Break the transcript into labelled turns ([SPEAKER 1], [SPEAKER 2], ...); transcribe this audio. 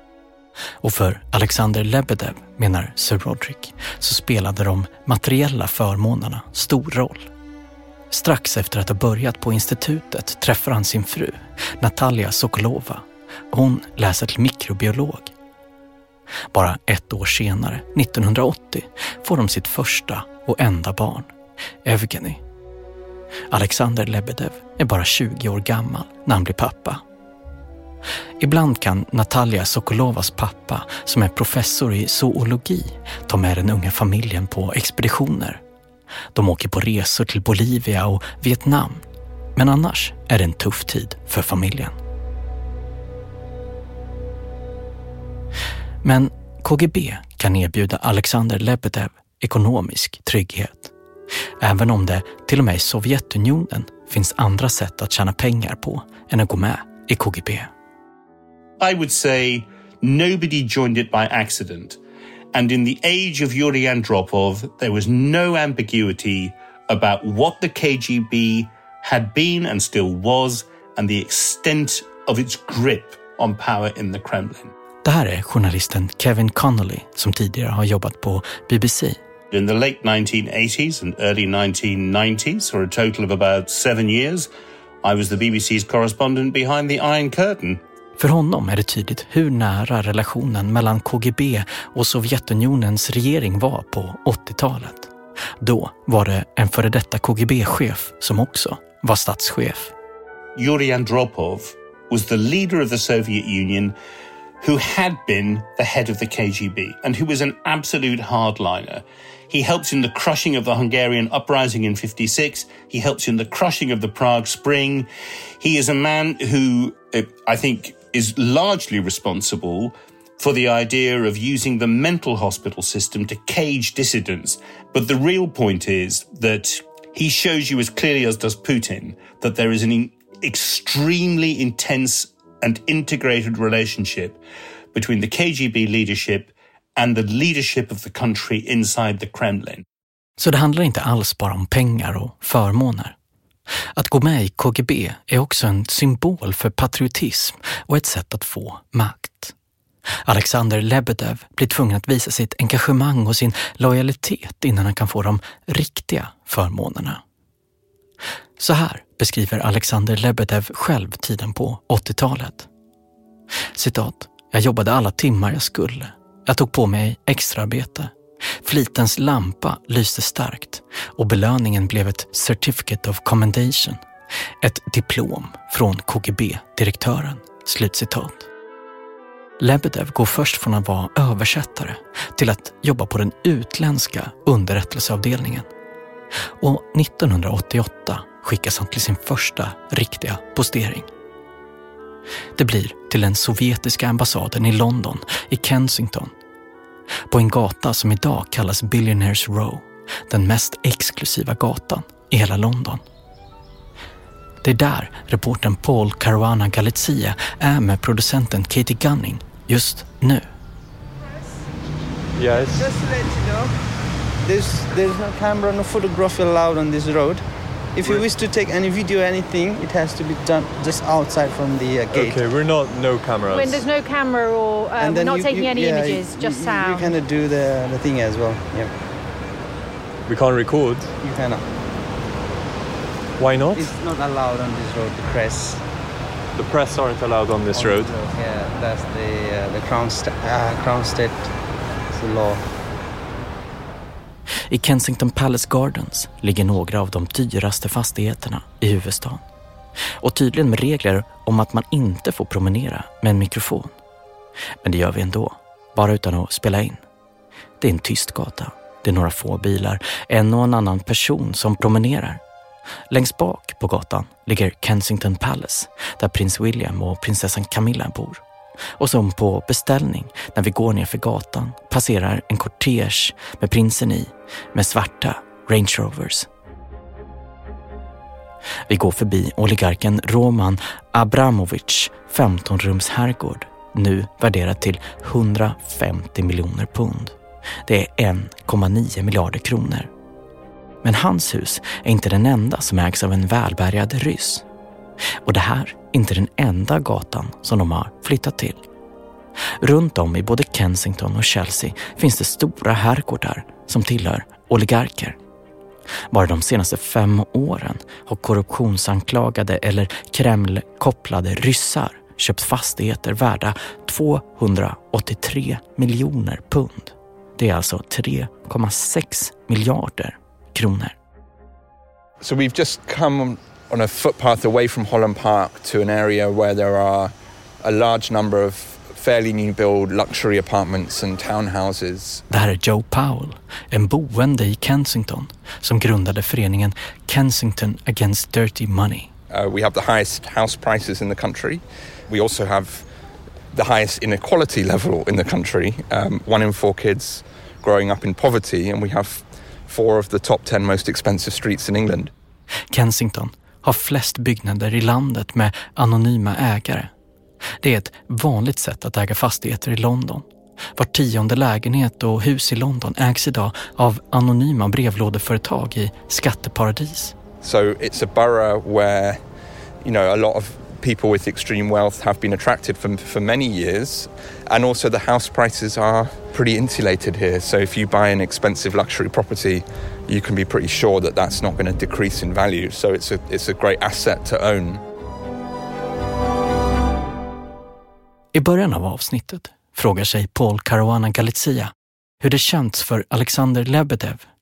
[SPEAKER 1] Och för Alexander Lebedev, menar Sir Roderick, så spelade de materiella förmånerna stor roll. Strax efter att ha börjat på institutet träffar han sin fru, Natalia Sokolova. Hon läser till mikrobiolog. Bara ett år senare, 1980, får de sitt första och enda barn, Evgeny. Alexander Lebedev är bara 20 år gammal när han blir pappa. Ibland kan Natalia Sokolovas pappa, som är professor i zoologi, ta med den unga familjen på expeditioner. De åker på resor till Bolivia och Vietnam. Men annars är det en tuff tid för familjen. Men KGB kan erbjuda Alexander Lebedev ekonomisk trygghet. Även om det till och med i Sovjetunionen finns andra sätt att tjäna pengar på än att gå med i KGB.
[SPEAKER 2] I would say nobody joined it by accident. And in the age of Yuri Andropov, there was no ambiguity about what the KGB had been and still was, and the extent of its grip on power in the Kremlin.
[SPEAKER 1] Det här är journalisten Kevin Connolly som tidigare har jobbat på BBC.
[SPEAKER 2] In the late 1980s and early 1990s, for a total of about seven years, I was the BBC's correspondent behind the Iron Curtain.
[SPEAKER 1] För honom är det tydligt hur nära relationen mellan KGB och Sovjetunionens regering var på 80-talet. Då var det en före detta KGB-chef som också var statschef.
[SPEAKER 2] Yuri Andropov was the leader of the Soviet Union who had been the head of the KGB and who was an absolute hardliner. He helps in the crushing of the Hungarian uprising in 56. He helps in the crushing of the Prague Spring. He is a man who uh, I think is largely responsible for the idea of using the mental hospital system to cage dissidents. But the real point is that he shows you as clearly as does Putin that there is an extremely intense and integrated relationship between the KGB leadership and the leadership of the country inside the Kremlin.
[SPEAKER 1] Så det handlar inte alls bara om pengar och förmåner. Att gå med i KGB är också en symbol för patriotism och ett sätt att få makt. Alexander Lebedev blir tvungen att visa sitt engagemang och sin lojalitet innan han kan få de riktiga förmånerna. Så här beskriver Alexander Lebedev själv tiden på 80-talet. Citat. Jag jobbade alla timmar jag skulle. Jag tog på mig extraarbete. Flitens lampa lyste starkt och belöningen blev ett Certificate of Commendation. Ett diplom från KGB-direktören. Slutcitat. Lebedev går först från att vara översättare till att jobba på den utländska underrättelseavdelningen. Och 1988 skickas han till sin första riktiga postering. Det blir till den sovjetiska ambassaden i London, i Kensington. På en gata som idag kallas Billionaires Row, den mest exklusiva gatan i hela London. Det är där reportern Paul Caruana Galizia är med producenten Katie Gunning just nu.
[SPEAKER 3] Yes.
[SPEAKER 4] Just to let you know, there's there's no camera, no photography allowed on this road. If you wish to take any video, anything, it has to be done just outside from the uh, gate.
[SPEAKER 3] Okay, we're not no cameras.
[SPEAKER 5] When there's no camera or um, we're not
[SPEAKER 4] you-
[SPEAKER 5] taking
[SPEAKER 4] you-
[SPEAKER 5] any
[SPEAKER 4] yeah,
[SPEAKER 5] images,
[SPEAKER 4] you-
[SPEAKER 5] just
[SPEAKER 4] you,
[SPEAKER 5] sound.
[SPEAKER 4] You kind of do the, the thing as well. Yeah,
[SPEAKER 3] we can't record.
[SPEAKER 4] you cannot.
[SPEAKER 3] Why not?
[SPEAKER 4] It's not allowed on this road. The press.
[SPEAKER 3] The press aren't allowed on this
[SPEAKER 4] on
[SPEAKER 3] road.
[SPEAKER 4] Yeah, that's the uh, the crown sta- uh, crown state it's the law.
[SPEAKER 1] I Kensington Palace Gardens ligger några av de dyraste fastigheterna i huvudstaden. Och tydligen med regler om att man inte får promenera med en mikrofon. Men det gör vi ändå, bara utan att spela in. Det är en tyst gata. Det är några få bilar, en och en annan person som promenerar. Längst bak på gatan ligger Kensington Palace där prins William och prinsessan Camilla bor. Och som på beställning, när vi går ner för gatan, passerar en kortege med prinsen i, med svarta Range Rovers. Vi går förbi oligarken Roman Abramovic 15-rums herrgård, nu värderad till 150 miljoner pund. Det är 1,9 miljarder kronor. Men hans hus är inte den enda som ägs av en välbärgad ryss. Och det här inte den enda gatan som de har flyttat till. Runt om i både Kensington och Chelsea finns det stora herrgårdar som tillhör oligarker. Bara de senaste fem åren har korruptionsanklagade eller Kreml-kopplade ryssar köpt fastigheter värda 283 miljoner pund. Det är alltså 3,6 miljarder kronor.
[SPEAKER 6] So we've just come on a footpath away from Holland Park to an area where there are a large number of fairly new build luxury apartments and townhouses.
[SPEAKER 1] Det här är Joe Powell, en boende i Kensington som grundade föreningen Kensington Against Dirty Money.
[SPEAKER 6] Uh, we have the highest house prices in the country. We also have the highest inequality level in the country. Um, one in four kids growing up in poverty, and we have four of the top 10 most expensive streets in England.
[SPEAKER 1] Kensington har flest byggnader i landet med anonyma ägare. Det är ett vanligt sätt att äga fastigheter i London. Var tionde lägenhet och hus i London ägs idag av anonyma brevlådeföretag i skatteparadis.
[SPEAKER 6] So it's a borough where, you know, a lot of people with extreme wealth have been attracted for, for many years. And also the house prices are pretty insulated here. So if you buy an expensive luxury property, you can be pretty sure that that's not going to decrease in value. So it's a, it's a great asset to own.
[SPEAKER 1] I början av avsnittet frågar sig Paul Caruana Galizia hur det känts för Alexander Lebedev